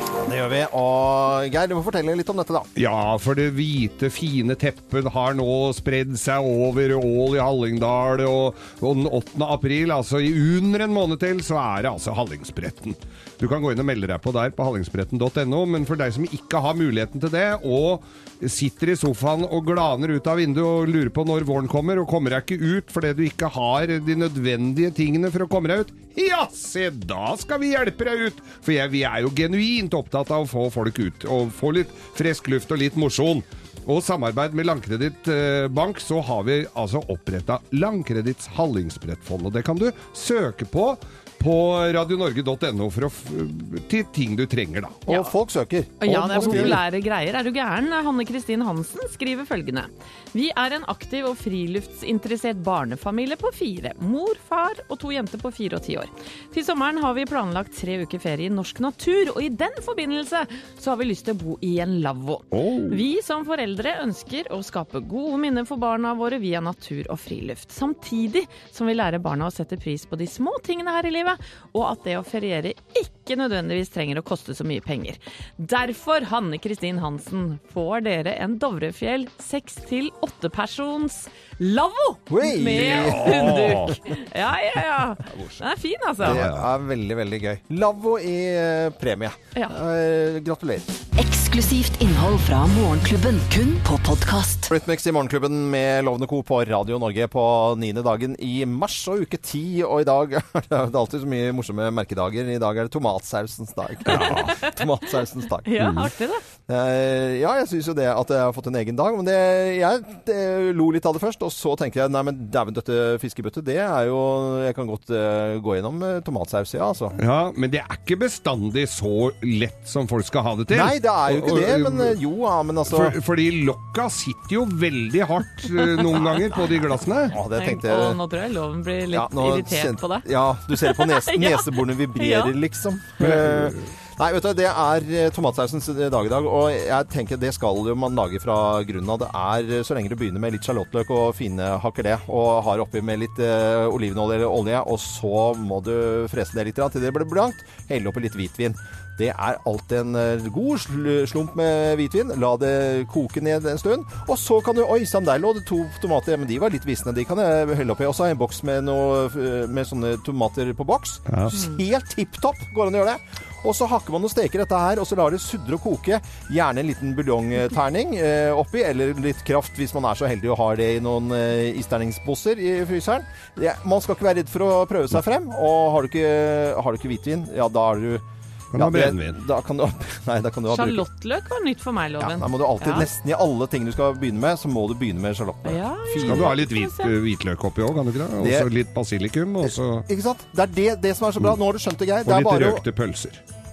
Det gjør vi. Og Geir, du må fortelle litt om dette, da. Ja, for det hvite, fine teppet har nå spredd seg over Ål i Hallingdal, og, og den 8. april, altså i under en måned til, så er det altså Hallingsbretten. Du kan gå inn og melde deg på der på hallingsbretten.no, men for deg som ikke har muligheten til det, og sitter i sofaen og glaner ut av vinduet og lurer på når våren kommer, og kommer deg ikke ut fordi du ikke har de nødvendige tingene for å komme deg ut, ja, se da skal vi hjelpe deg ut! For jeg, vi er jo genuint opptatt av å få folk ut, og få litt frisk luft og litt mosjon. Og samarbeid med Landkreditt eh, Bank, så har vi altså oppretta Landkreditts hallingsbrettfond. Og det kan du søke på på radionorge.no for å f til ting du trenger, da. Og folk søker. Ja, det er populære greier. Er du gæren? Hanne Kristin Hansen skriver følgende. Vi er en aktiv og friluftsinteressert barnefamilie på fire. Mor, far og to jenter på fire og ti år. Til sommeren har vi planlagt tre uker ferie i norsk natur, og i den forbindelse så har vi lyst til å bo i en lavvo. Vi som foreldre ønsker å skape gode minner for barna våre via natur og friluft. Samtidig som vi lærer barna å sette pris på de små tingene her i livet, og at det å feriere ikke nødvendigvis trenger å koste så mye penger. Derfor, Hanne Kristin Hansen, får dere en Dovrefjell seks til åtte persons lavvo med Ja! hundduk. Ja, ja, ja. Den er fin, altså. Det er veldig, veldig gøy. Lavvo i eh, premie. Ja. gratulerer. Eksklusivt innhold fra Morgenklubben, kun på podkast. Rytmix i Morgenklubben med Lovende Co. på Radio Norge på niende dagen i mars og uke ti. Og i dag er det alltid så mye morsomme merkedager. I dag er det tomatsausens dag. Ja, tomatsausens dag. Ja, Mm. artig det. Eh, ja, jeg syns jo det at jeg har fått en egen dag. Men det, jeg det, lo litt av det først, og så tenkte jeg nei, men dæven døtte fiskebøtte, det er jo Jeg kan godt uh, gå gjennom eh, tomatsaus, ja, altså. Ja, men det er ikke bestandig så lett som folk skal ha det til. Nei, det er jo ikke Og- det, men uh, jo, ja, men altså For, fordi lokka sitter jo veldig hardt uh, noen ganger på de glassene. Ja, det tenkte Og jeg nå tror jeg loven blir litt Ja, nå irritert på det. Ja, du ser på nes neseborene vibrerer, Ja. liksom. Eh, Nei, vet du, det er eh, tomatsausens dag i dag, og jeg tenker det skal jo man lage fra grunnen av. Det er, eh, så lenge du begynner med litt sjalottløk og finhakker det, og har oppi med litt eh, olivenolje eller olje, og så må du frese det litt til det blir blankt, helle oppi litt hvitvin. Det er alltid en eh, god slump med hvitvin. La det koke ned en stund. Og så kan du Oi sann, der lå det to tomater. Men de var litt visne. De kan jeg helle oppi. Og så har jeg en boks med, noe, med sånne tomater på boks. Ja. Helt tipp topp går det an å gjøre det. Og så hakker man og steker dette her, og så lar det sudre og koke. Gjerne en liten buljongterning eh, oppi, eller litt kraft hvis man er så heldig og har det i noen eh, isterningsposer i fryseren. Ja, man skal ikke være redd for å prøve seg frem. Og har du ikke, har du ikke hvitvin, ja da er du Kan du ha brennevin? Da kan du, nei, da kan du ha Sjalottløk var nytt for meg, ja, loven. da må du alltid, Ja. Nesten i alle ting du skal begynne med, så må du begynne med sjalottløk. Ja, ja. Skal du ha litt hvit, hvitløk oppi òg, kan du ikke det? Og så litt basilikum, Også... Ikke sant? Det er det, det som er så bra. Nå har du skjønt det, Geir. Og litt røkte pølser.